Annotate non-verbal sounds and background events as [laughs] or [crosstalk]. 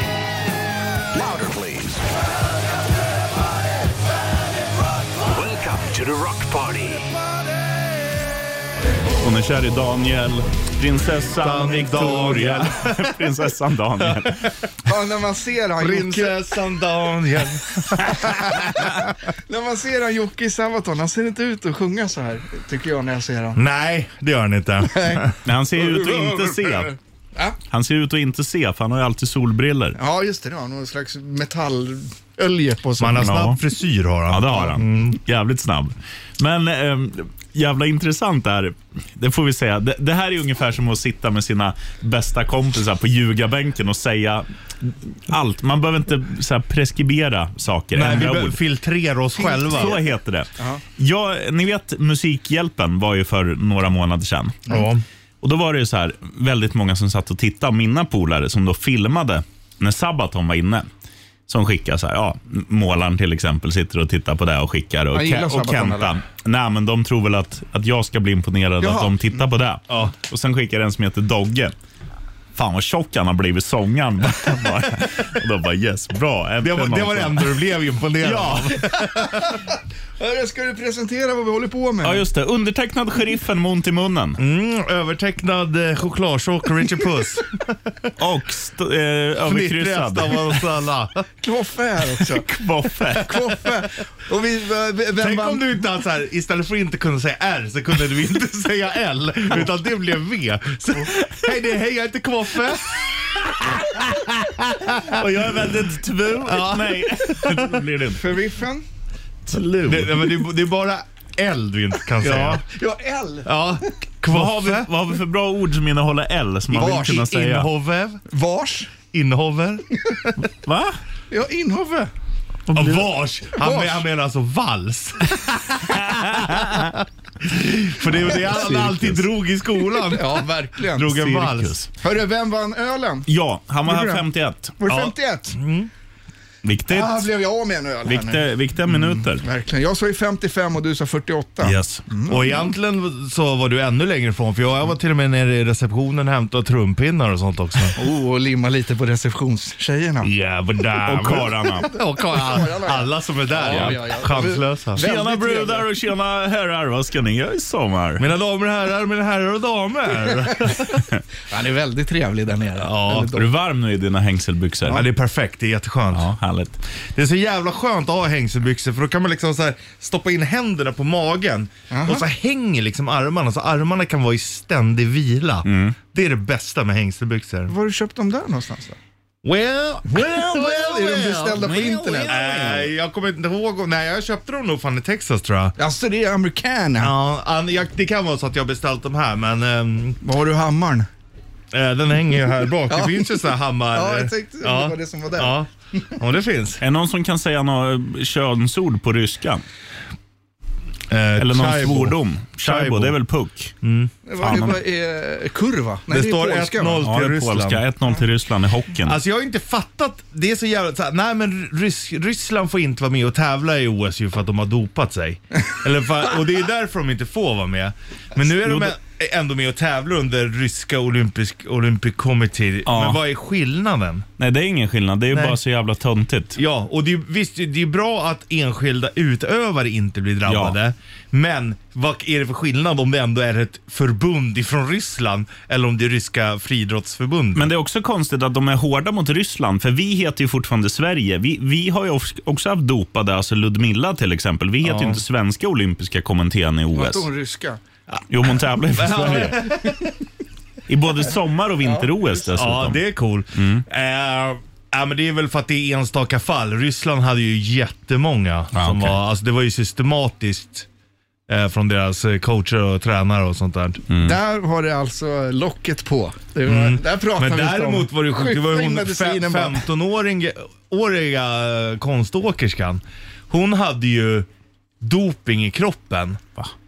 Louder please. Welcome to the Rock Party. Hon är kär i Daniel, prinsessan Dan- [laughs] Victoria. prinsessan Daniel. Ja, när man ser han Jocke, Prinsessan Daniel. när man ser han Jocke i Sabaton, han ser inte ut att sjunga så här, tycker jag när jag ser honom. Nej, det gör han inte. Men han ser ju ut att inte se. Ja, Han ser ut att inte se, för han har ju alltid solbriller. ja just det, det har någon slags metallölje på sig. Man har Ja. snabb frisyr har han. Ja, det har han. Mm. Jävligt snabb. Men ehm, jävla intressant det här. Det får vi säga. Det, det här är ungefär som att sitta med sina bästa kompisar på ljugarbänken och säga allt. Man behöver inte så här, preskribera saker. Nej, vi ändra behöver ord. filtrera oss själva. Så heter det. Ja, ni vet, Musikhjälpen var ju för några månader sedan. Ja. Och Då var det ju så här, väldigt många som satt och tittade, och mina polare som då filmade när Sabaton var inne. Som skickar så här, ja, målaren till exempel sitter och tittar på det och skickar. Och, Han gillar Ke- och Sabaton, Kenta, eller? nej men de tror väl att, att jag ska bli imponerad Jaha. att de tittar på det. Och sen skickar en som heter Dogge. Fan vad tjock han har blivit, sångaren. [laughs] Bara- och då bara yes, bra. Det, var, det var det enda du blev imponerad Ja. av. Hörru, Ska du presentera vad vi håller på med? Ja just det, undertecknad sheriffen med ont i munnen. Mm, övertecknad eh, chokladtjock Richard [laughs] Puss. Och st- eh, Fnittrigast överkryssad. av oss [laughs] alla. Kloffe här också. Boffe. Kloffe. Och vi, v- v- vem Tänk vann? om du inte hade så här, istället för att inte kunna säga R så kunde du inte [laughs] säga L, utan det blev V. Så, hej, det, hej, jag heter Kvoffe. [laughs] Och jag är väldigt tvu. Nej, det blir det inte. För riffen? Det, nej, men det, är- det är bara L du inte kan säga. Ja, L. Ja. Vad har, vi, Kvoffe. vad har vi för bra ord som innehåller L som man vill Vars- kunna säga? Inhover. Vars? Inhover. Va? Ja, inhove. Ja, vars. Han, Vars. men- han menar alltså vals. För det är det han alltid drog i skolan. Ja, verkligen. Drog en Cirkus. vals. Hörru, vem vann ölen? Ja, han var Gjorde här det? 51. Var det Ja, 51? viktigt. Ah, blev jag av med en öl här nu. Viktiga, viktiga minuter. Verkligen. Jag sa ju 55 och du sa 48. Yes. Och egentligen så var du ännu längre ifrån för jag var till och med nere i receptionen och hämtade trumpinnar och sånt också. Oh, och limma lite på receptionstjejerna. Jävlar. Och karlarna. Och karlarna. Alla som är där Ja, ja. ja, ja. Chanslösa. Väldigt Tjena trevligt. brudar och tjena herrar. Vad ska ni göra i sommar? Mina damer och herrar, mina herrar och damer. Han är väldigt trevlig där nere. Ja. Är du varm nu i dina hängselbyxor? Ja, det är perfekt. Det är jätteskönt. Ja, härligt. Det är så jävla skönt att ha hängselbyxor för då kan man liksom så här stoppa in händerna på magen och så hänger liksom armarna så armarna kan vara i ständig vila. Mm. Det är det bästa med hängselbyxor. Var har du köpt dem där någonstans då? Well, well, [laughs] well. Är de beställda på internet? Nej, jag kommer inte ihåg. om- Nej, jag köpte dem nog fan i Texas tror jag. Alltså det är amerikaner. Ja, an- jag, det kan vara så att jag har beställt dem här men ehm, Var har du hammaren? eh, den hänger ju här bak. [laughs] Det finns ju sådana här hammar. Ja, jag tänkte det var det som var där. Ja, ja det finns. Är det någon som kan säga några könsord på ryska? Eh, Eller någon svordom? Chaibo, Chaibo. det är väl puck? Det var, det var eh, kurva. Nej, Det det, står är polska, va? 1-0. Ja, det är Ryssland. polska. 1-0 till Ryssland i hockeyn. Alltså jag har ju inte fattat, det är så jävla så här, nej men Rys Ryssland får inte vara med och tävla i OS ju för att de har [laughs] dopat sig. Eller för, och det är därför de inte får vara med. Men nu är Jo, de ändå med och tävlar under ryska olympisk, olympic committee. Ja. Men vad är skillnaden? Nej, det är ingen skillnad. Det är ju Nej. bara så jävla töntigt. Ja, och det är, visst det är ju bra att enskilda utövare inte blir drabbade. Men vad är det för skillnad om det ändå är ett förbund ifrån Ryssland eller om det är ryska friidrottsförbundet? Men det är också konstigt att de är hårda mot Ryssland, för vi heter ju fortfarande Sverige. Vi, vi har ju ox- också haft dopade, alltså Ludmilla till exempel. Vi heter ju inte svenska olympiska kommittén i Vad OS. står hon ryska? Jo, men hon tävlar ju för Sverige. I både sommar och vinter-OS dessutom. Ja, det är cool. Eh, ja, men det är väl för att det är enstaka fall. Ryssland hade ju jättemånga. Ja, som okej. var, alltså, det var ju systematiskt eh, från deras eh, coacher och tränare och sånt där. Där har det alltså locket på. Det var, Där pratar Mm. Men vi inte om. däremot var det ju sjukt. Det var ju Skjuta in hon medicinen bara. 15-åriga eh, konståkerskan. Hon hade ju doping i kroppen.